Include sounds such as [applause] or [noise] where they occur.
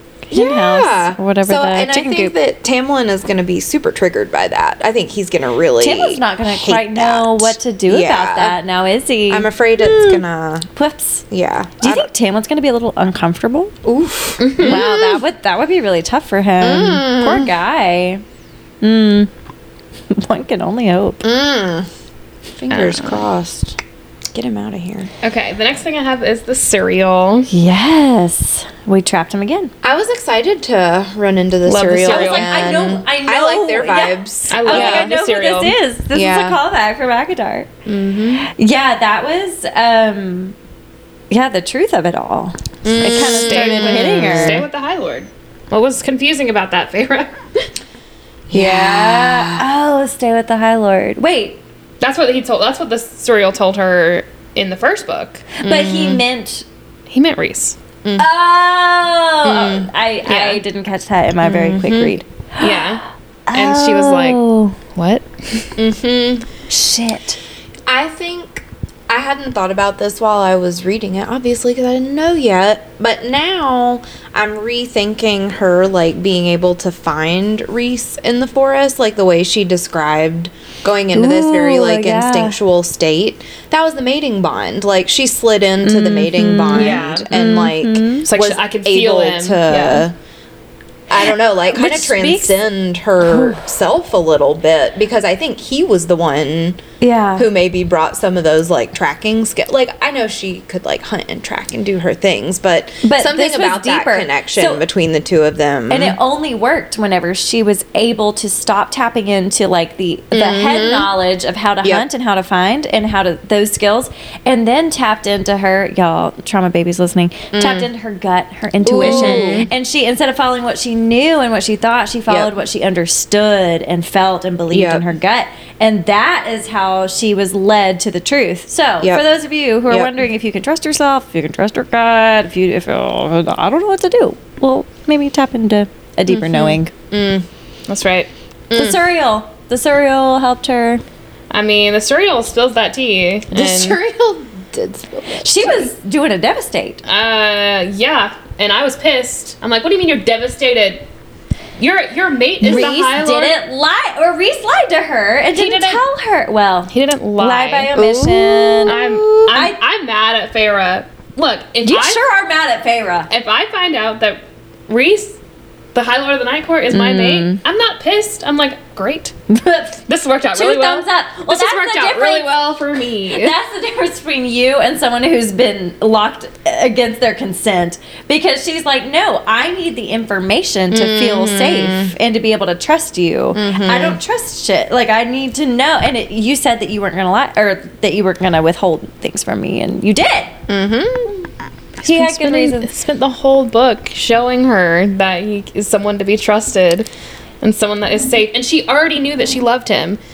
hen house or whatever So, the and chicken I think coop. that Tamlin is going to be super triggered by that. I think he's going to really. Tim's not going to hate quite know that. what to do Yeah. about that now, is he? I'm afraid it's gonna. Whoops. Yeah. Do you I think Tamlin's going to be a little uncomfortable? Mm-hmm. don't- Oof. Mm-hmm. Wow, that would that would be really tough for him. Poor guy. Mm. [laughs] One can only hope. Mm. Fingers crossed. Get him out of here. Okay, the next thing I have is the cereal. Yes, we trapped him again. I was excited to run into the Love the cereal. cereal. I was like, I again. know- I I know, like their yeah. vibes. I I love was yeah. like, I know the cereal. who this is. This Yeah. is a callback from Akadar. Mm-hmm. Yeah, that was, um, yeah, the truth of it all. It kind of started hitting her. Mm. Hmm. Stay with the High Lord. What was confusing about that, Feyre? [laughs] Yeah. Oh, stay with the High Lord. Wait, that's what he told. That's what the cereal told her in the first book. but he meant. [gasps] He meant Reese. Oh, I I Mm. Yeah. didn't catch that in my very quick read. Yeah. And she was like, Oh, What? "Shit." I think I hadn't thought about this while I was reading it, obviously, because I didn't know yet. But now I'm rethinking her, like, being able to find Reese in the forest, like the way she described going into this very, Ooh, like, yeah. instinctual state. That was the mating bond. Like, she slid into the Mm-hmm. mating bond Yeah. and, like, It's like, she- was I can feel able him. to. Yeah. I don't know, like kind of Which speaks- transcend herself a little bit because I think he was the one Yeah. who maybe brought some of those like tracking skill. Like I know she could like hunt and track and do her things, but, But something this was about that deeper. connection So- between the two of them. and it only worked whenever she was able to stop tapping into like the the head knowledge of how to Mm-hmm. Yep. hunt and how to find and how to those skills and then tapped into her y'all trauma babies listening tapped into her gut her intuition Mm. Ooh. and she instead of following what she knew and what she thought she followed Yep. what she understood and felt and believed Yep. in her gut and that is how she was led to the truth so Yep. for those of you who are Yep. wondering if you can trust yourself, if you can trust your gut, if you if uh, I don't know what to do. Well, maybe tap into a deeper knowing. That's right. Mm-hmm. The Mm. surreal, the surreal helped her. I mean, the cereal spills that tea. the [laughs] and- cereal did spill that. She was doing a devastate. Uh, yeah. And I was pissed. I'm like, what do you mean you're devastated? Your your mate is Reese the High Lord. didn't lie, or Reese lied to her and didn't, didn't- tell her. Well, He didn't lie. lie by omission. I'm, I'm, I- I, am mad at Farah. Look, if you I sure are mad at [laughs] Feyre. if I find out that Reese, the High Lord of the Night Court, is my Mm. mate, I'm not pissed. I'm like, great. This worked out Two really well. thumbs up. Well, this that's has worked the out really difference. well for [laughs] me. That's the difference between you and someone who's been locked against their consent because she's like, no, I need the information to feel Mm-hmm. safe and to be able to trust you. I don't trust shit. Like, I need to know. And it, you said that you weren't going to lie or that you weren't going to withhold things from me, and you did. Mm hmm. He had good Spending- reasons. Spent the whole book showing her that he is someone to be trusted and someone that is safe. And she already knew that she loved him.